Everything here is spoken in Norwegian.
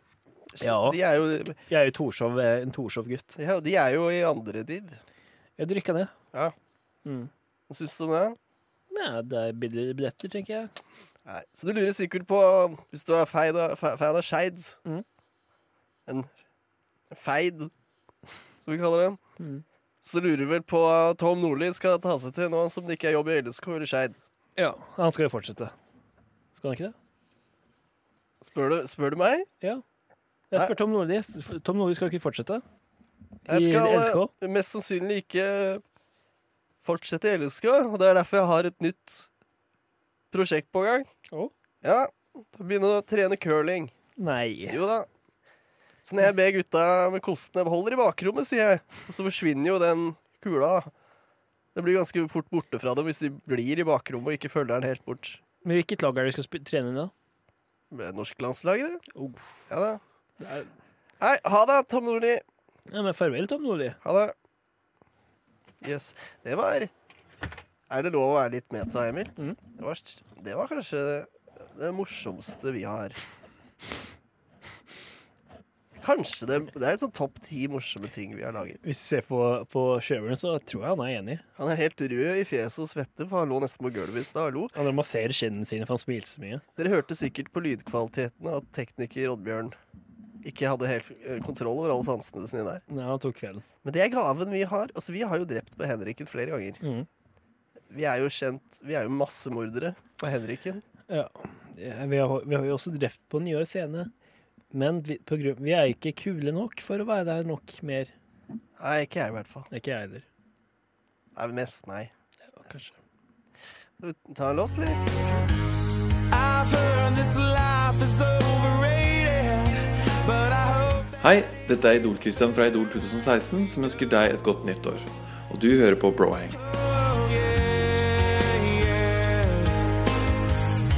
Så Ja. De er jo, Jeg er jo Torshov, eh, en Torshov-gutt. ja, de er jo i andre tid. Jeg drikka det. Ja. Mm. Hva syns du om det? Ja, det er billigere billetter, tenker jeg. Nei. Så du lurer sikkert på, hvis du er feid av, fe- fan av Skeid Mhm. En feid, som vi kaller dem. Mhm. Så lurer du vel på hva Tom Nordli skal ta seg til nå som det ikke er jobb i LSK eller Skeid. Ja, han skal jo fortsette. Skal han ikke det? Spør, du- spør du meg? Ja. Jeg spør Tom Nordli. Tom Nordli skal jo ikke fortsette. Jeg I skal LSK? eh, mest sannsynlig ikke fortsette i LSK, og det er derfor jeg har et nytt prosjekt på gang. Å? Ja, Begynne å trene curling. Nei. Jo da. Så når jeg ber gutta med kostene holder i bakrommet, sier jeg, og så forsvinner jo den kula. da. Det blir ganske fort borte fra dem hvis de blir i bakrommet og ikke følger den helt bort. Men hvilket lag er det du skal sp- trene i da? Med norsk landslag, det. Oh. Ja da. Nei, ha det, Tom Nordli. Ja, men farvel, Tom Nordli. Ha det. Jøss. Yes. Det var Er det lov å være litt meta, Emil? Mhm. Det, var, det var kanskje det morsomste vi har. Kanskje det Det er et sånn topp ti morsomme ting vi har laget. Hvis du ser på, på sjøveren, så tror jeg han er enig. Han er helt rød i fjeset og svetter, for han lå nesten på gulvet i stad. Hallo. Han må massere skinnene sine, for han smilte så mye. Dere hørte sikkert på lydkvaliteten at tekniker Oddbjørn ikke hadde helt eh, kontroll over alle sansene sine der. Nei, han tok kvelden. Men det er gaven vi har. Altså, vi har jo drept på Henriken flere ganger. Mhm. Vi er jo kjent Vi er jo massemordere på Henriken. Ja. Vi har, vi har jo også drept på Nyår scene, men vi, på grunn, vi er ikke kule nok for å være der nok mer. Nei, ikke jeg i hvert fall. Ikke jeg heller. Nei, mest nei. Kanskje. Ta en låt, eller? I've heard this life is overrated, but I hope. Hei, dette er Idol-Christian fra Idol 2016 som ønsker deg et godt nytt år. Og du hører på Brohang. Oh yeah, yeah.